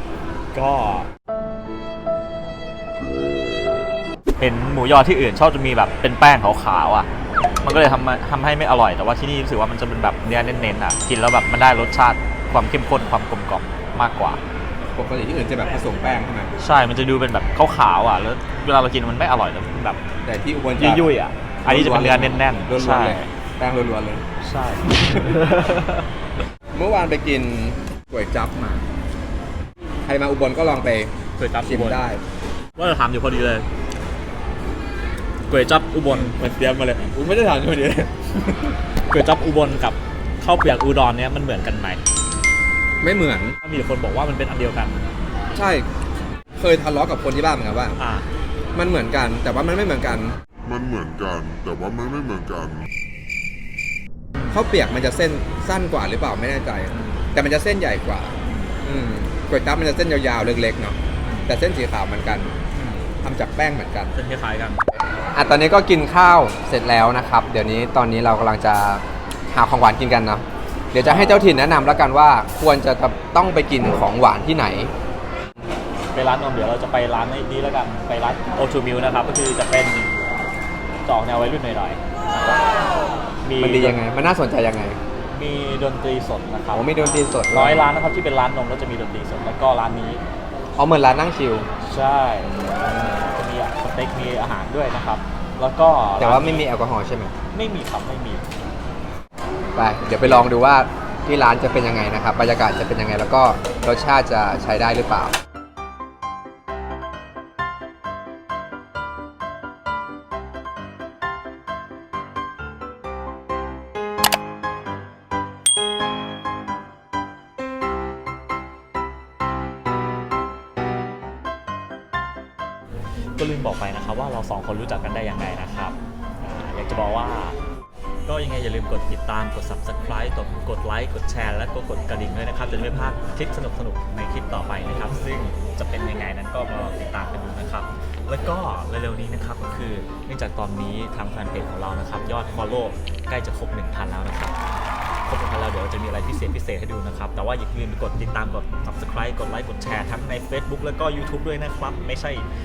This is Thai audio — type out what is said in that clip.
ก็เห็นหมูยอที่อื่นชอบจะมีแบบเป็นแป้งขาวๆอะ มันก็เลยทำมาทำให้ไม่อร่อยแต่ว่าที่นี่รู้สึกว่ามันจะเป็นแบบเนื้อเน้นๆอะ กินแล้วแบบมันได้รสชาติความเข้มข้นความกลมกล่อม มากกว่า ปกติที่อื่นจะแบบผสมแป้งใช่ไหมใช่ มันจะดูเป็นแบบขาวๆอะ แล้วเวลาเรากินมันไม่อร่อยแล้วมันแบบแต่ที่อุบลจะยุ่ยๆอะ อันนี้จะเป็นเนื้อแน่นล้ๆวนใช่ๆเลยแป้งล้วนๆเลย ใช่ เมื่อวานไปกินก๋วยจั๊บมา ใครมาอุบลก็ลองไปก๋วยจั๊บชิอุมบล ได้ ว่าจะถามอยู่พอดีเลยก๋วยจั๊บอุบลมันเตรียมมาเลยอุ้ยไม่ได้ถามคนเดียวก๋วยจั๊บอุบลกับข้าวเปียกอุดรเนี้ยมันเหมือนกันไหม ไม่เหมือนมีคนบอกว่ามันเป็นอันเดียวกัน ใช่ เคยทะเลาะกับคนที่บ้านเหมือนกันว่า อ่า มันเหมือนกัน แต่ว่ามันไม่เหมือนกันมันเหมือนกัน แต่ว่ามันไม่เหมือนกัน ข้าวเปียกมันจะเส้นสั้นกว่าหรือเปล่าไม่แน่ใจ แต่มันจะเส้นใหญ่กว่า อืมก๋วยจั๊บมันจะเส้นยาวๆเล็กๆเนาะแต่เส้นสีขาวเหมือนกันทำจากแป้งเหมือนกัน เป็นคล้ายๆกันอะตอนนี้ก็กินข้าวเสร็จแล้วนะครับ เดี๋ยวนี้ตอนนี้เรากำลังจะหาของหวานกินกันเนาะ เดี๋ยวจะให้เจ้าถิ่นแนะนำแล้วกันว่าควรจะต้องไปกินของหวานที่ไหน ไปร้านนมเดี๋ยวเราจะไปร้านนี้แล้วกันไปร้านโอทูมิลนะครับก็คือจะเป็นจจะออกแนววัยรุ่นหน่อยๆนะครับมันดียังไง มันน่าสนใจยังไง มีดนตรีสดนะครับโอ้มีดนตรีสดน้อยร้านนะครับที่เป็นร้านนมแล้วจะมีดนตรีสดแล้วก็ร้านนี้อ๋อเหมือนร้านนั่งชิลใช่จะมีสเต็กมีอาหารด้วยนะครับ แล้วก็แต่ว่าไม่มีแอลกอฮอล์ใช่ไหมไม่มีครับไม่มี ไปเดี๋ยวไปลองดูว่าที่ร้านจะเป็นยังไงนะครับบรรยากาศจะเป็นยังไง แล้วก็รสชาติจะใช้ได้หรือเปล่าก็ลืมบอกไปนะครับว่าเราสองคนรู้จักกันได้ยังไงนะครับ อยากจะบอกว่า ก็ยังไงอย่าลืมกดติดตามกด subscribe กดกดไลค์กดแชร์และก็กดกระดิ่งด้วยนะครับ จะได้ไม่พลาดคลิปสนุกๆในคลิปต่อไปนะครับ ซึ่งจะเป็นยังไงนั้นก็มาลองติดตามกันดูนะครับ แล้วก็เร็วๆนี้นะครับก็คือเนื่องจากตอนนี้ทางแฟนเพจของเรานะครับ ยอด follow ใกล้จะครบ1,000แล้วนะครับครบ1,000แล้วเดี๋ยวจะมีอะไรพิเศษพิเศษให้ดูนะครับ แต่ว่าอย่าลืมกดติดตามกด subscribe กดไลค์กดแชร์ทั้งใน Facebook แล้วก็ YouTube ด้วยนะครับ ไม่ใช่